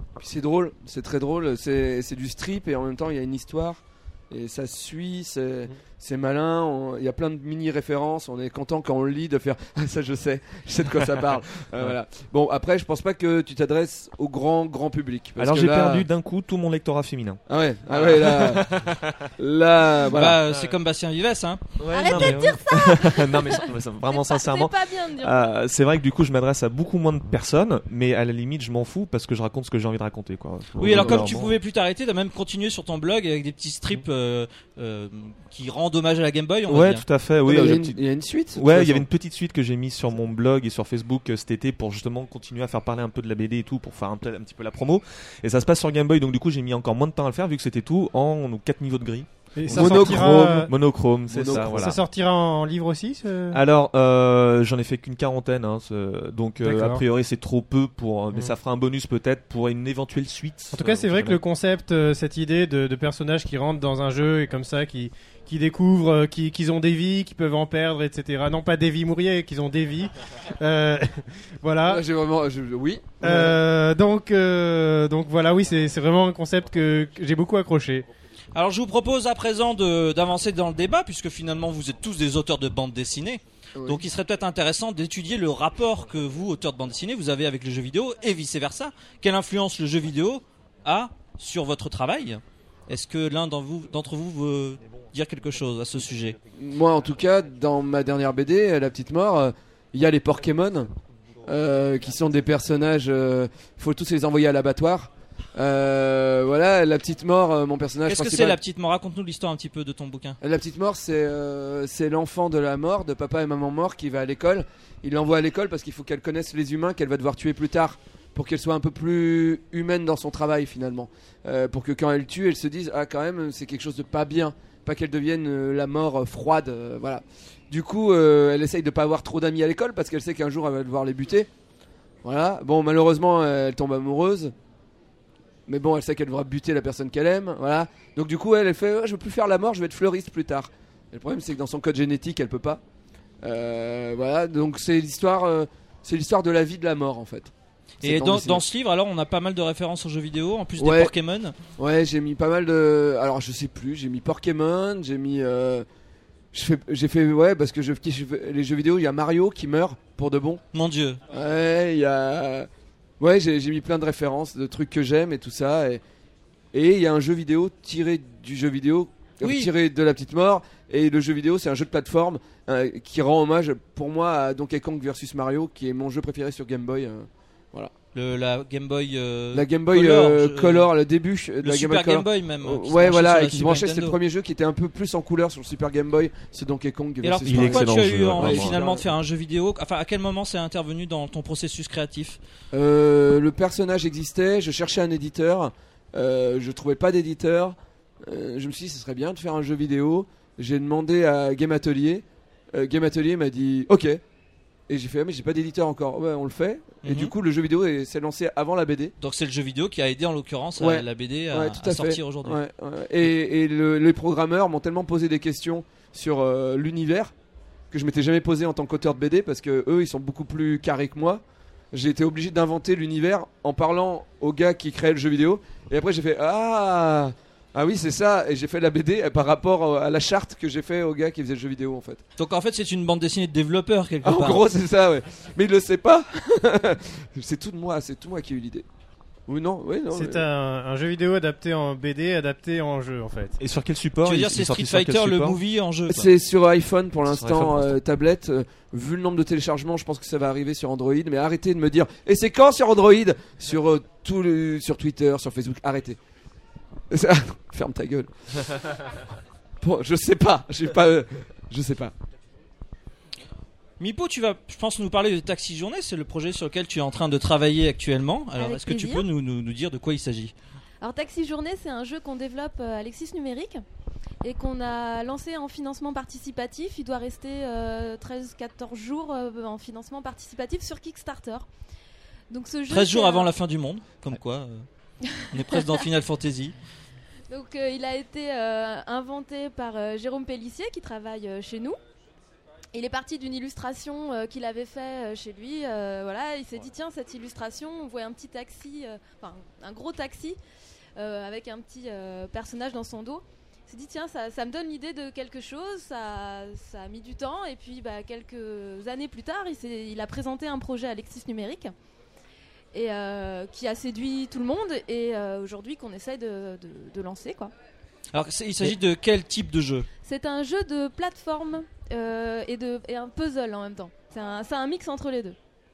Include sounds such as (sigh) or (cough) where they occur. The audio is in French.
Puis c'est drôle, c'est très drôle, c'est c'est du strip et en même temps il y a une histoire et ça se suit, c'est c'est malin, il y a plein de mini références, on est content quand on le lit de faire ah, (laughs) ça je sais, je sais de quoi ça parle. (laughs) Euh, Ouais. voilà. Bon après je pense pas que tu t'adresses au grand grand public. parce Alors j'ai là- perdu d'un coup tout mon lectorat féminin. Ah ouais, ah ouais là, (laughs) là voilà. Bah, c'est comme Bastien Vives, hein. Arrêtez de dire ça Non mais, vraiment sincèrement, c'est pas bien de dire euh, c'est vrai que du coup je m'adresse à beaucoup moins de personnes, mais à la limite je m'en fous parce que je raconte ce que j'ai envie de raconter quoi. Oui, alors comme tu pouvais plus t'arrêter, t'as même continué sur ton blog avec des petits strips euh, euh, qui rendent hommage à la Game Boy. On va Ouais, dire. tout à fait. Oui, il y a j'ai une- petit- y a une suite, Ouais, il y avait une petite suite que j'ai mise sur mon blog et sur Facebook euh, cet été pour justement continuer à faire parler un peu de la BD et tout, pour faire un, un petit peu la promo. Et ça se passe sur Game Boy, donc du coup j'ai mis encore moins de temps à le faire vu que c'était tout en 4 niveaux de gris. Et ça monochrome, sortira- monochrome, c'est ça. Voilà. Ça sortira en livre aussi ce- Alors, euh, j'en ai fait qu'une quarantaine, hein, ce- donc euh, a priori c'est trop peu pour, euh, mais Mm. ça fera un bonus peut-être pour une éventuelle suite. En tout cas, c'est vrai que le concept, euh, cette idée de, de personnages qui rentrent dans un jeu et comme ça, qui, qui découvrent euh, qui- qu'ils ont des vies, qui peuvent en perdre, etc. Non pas des vies mourir, qu'ils ont des vies. Euh, (laughs) voilà. Ouais, j'ai vraiment, je- oui. Euh, donc, euh, donc voilà, oui, c'est c'est vraiment un concept que, que j'ai beaucoup accroché. Alors je vous propose à présent d'avancer dans le débat puisque finalement vous êtes tous des auteurs de bande dessinée. Oui. Donc il serait peut-être intéressant d'étudier le rapport que vous, auteurs de bande dessinée, vous avez avec le jeu vidéo et vice versa. Quelle influence le jeu vidéo a sur votre travail? Est-ce que l'un d'entre vous, veut dire quelque chose à ce sujet? Moi, en tout cas, dans ma dernière BD, euh, La Petite Mort, euh, il y a les Pokémon, euh, qui sont des personnages. Il faut tous les envoyer à l'abattoir. Euh, voilà, La Petite Mort, euh, mon personnage Qu'est-ce que c'est la petite mort? Raconte-nous l'histoire un petit peu de ton bouquin. La petite mort, c'est euh, c'est l'enfant de la mort, de papa et maman mort qui va à l'école. Il l'envoie à l'école parce qu'il faut qu'elle connaisse les humains qu'elle va devoir tuer plus tard pour qu'elle soit un peu plus humaine dans son travail finalement. Euh, pour que quand elle tue, elle se dise ah quand même c'est quelque chose de pas bien, pas qu'elle devienne la mort froide, voilà. Du coup, elle essaye de pas avoir trop d'amis à l'école parce qu'elle sait qu'un jour elle va devoir les buter. Voilà. Bon, malheureusement, elle tombe amoureuse. Mais bon, elle sait qu'elle devra buter la personne qu'elle aime. Voilà. Donc du coup, elle, elle fait, Ouais, je veux plus faire la mort, je vais être fleuriste plus tard. Et le problème, c'est que dans son code génétique, elle peut pas. Euh, voilà. Donc c'est l'histoire, euh, c'est l'histoire de la vie de la mort en fait. Et dans, dans ce livre, alors, on a pas mal de références aux jeux vidéo, en plus Ouais. des Pokémon. Ouais, j'ai mis pas mal de. Alors je sais plus, j'ai mis Pokémon, j'ai mis. euh, J'ai fait, ouais, parce que je les jeux vidéo, il y a Mario qui meurt pour de bon. Mon dieu. Ouais, il y a. Ouais, j'ai mis plein de références, de trucs que j'aime et tout ça. Et il y a un jeu vidéo tiré du jeu vidéo, euh, Oui. tiré de la petite mort. Et le jeu vidéo, c'est un jeu de plateforme euh, qui rend hommage pour moi à Donkey Kong versus Mario, qui est mon jeu préféré sur Game Boy. euh, voilà. Le, la Game Boy. euh, La Game Boy Color, euh, Color, le début de le la Super Game Boy, Color. Game Boy même, Euh, ouais, voilà, et qui se Super branchait. C'était le premier jeu qui était un peu plus en couleur sur le Super Game Boy. C'est Donkey Kong. Et alors pourquoi tu as eu jeu, envie finalement de faire un jeu vidéo Enfin, à quel moment c'est intervenu dans ton processus créatif Euh, le personnage existait, je cherchais un éditeur, euh, je trouvais pas d'éditeur. Euh, je me suis dit, ce serait bien de faire un jeu vidéo. J'ai demandé à Game Atelier. Euh, Game Atelier m'a dit, ok. Et j'ai fait, ah, mais j'ai pas d'éditeur encore. Ouais, on le fait. Et Mhm. du coup, le jeu vidéo est- s'est lancé avant la BD. Donc c'est le jeu vidéo qui a aidé en l'occurrence Ouais. la BD à, Ouais, tout à sortir aujourd'hui. Ouais. Et, et le- les programmeurs m'ont tellement posé des questions sur euh, l'univers que je m'étais jamais posé en tant qu'auteur de BD parce que eux ils sont beaucoup plus carrés que moi. J'ai été obligé d'inventer l'univers en parlant au gars qui créait le jeu vidéo. Et après j'ai fait ah ah oui c'est ça et j'ai fait la BD par rapport à la charte que j'ai fait au gars qui faisait le jeu vidéo en fait. Donc en fait c'est une bande dessinée de développeurs quelque Ah, part. en gros c'est ça ouais. Mais il le sait pas. (laughs) c'est tout de moi, c'est tout moi qui ai eu l'idée. Oui non, oui non. C'est mais- un, un jeu vidéo adapté en BD, adapté en jeu en fait. Et sur quel support Tu veux dire, c'est Street Fighter, le movie en jeu. C'est sur iPhone pour l'instant, euh, tablette. Euh, vu le nombre de téléchargements, je pense que ça va arriver sur Android. Mais arrêtez de me dire. Et c'est quand sur Android? Sur euh, tout le, sur Twitter, sur Facebook. Arrêtez. (laughs) Ferme ta gueule. Bon, je sais pas. J'ai pas. euh, je sais pas. Mipo, tu vas, je pense, nous parler de Taxi Journée. C'est le projet sur lequel tu es en train de travailler actuellement. Alors, est-ce que tu peux nous, nous- nous dire de quoi il s'agit? Alors Taxi Journée, c'est un jeu qu'on développe euh, Alexis Numérique et qu'on a lancé en financement participatif. Il doit rester euh, 13-14 jours euh, en financement participatif sur Kickstarter. Donc ce jeu 13 jours avant la fin du monde, comme quoi. euh, on est presque dans (laughs) Final Fantasy. Donc euh, il a été euh, inventé par euh, Jérôme Pellissier qui travaille chez nous. Il est parti d'une illustration qu'il avait fait chez lui. voilà, il s'est dit tiens cette illustration, on voit un petit taxi, enfin un gros taxi avec un petit personnage dans son dos. Il s'est dit tiens ça, me donne l'idée de quelque chose. Ça, a mis du temps et puis bah, quelques années plus tard, il, il a présenté un projet Alexis Numérique et euh, qui a séduit tout le monde et euh, aujourd'hui qu'on essaye de, de- de lancer quoi. Alors, il s'agit de quel type de jeu? C'est un jeu de plateforme euh, et, de, et un puzzle en même temps. C'est un, c'est un mix entre les deux.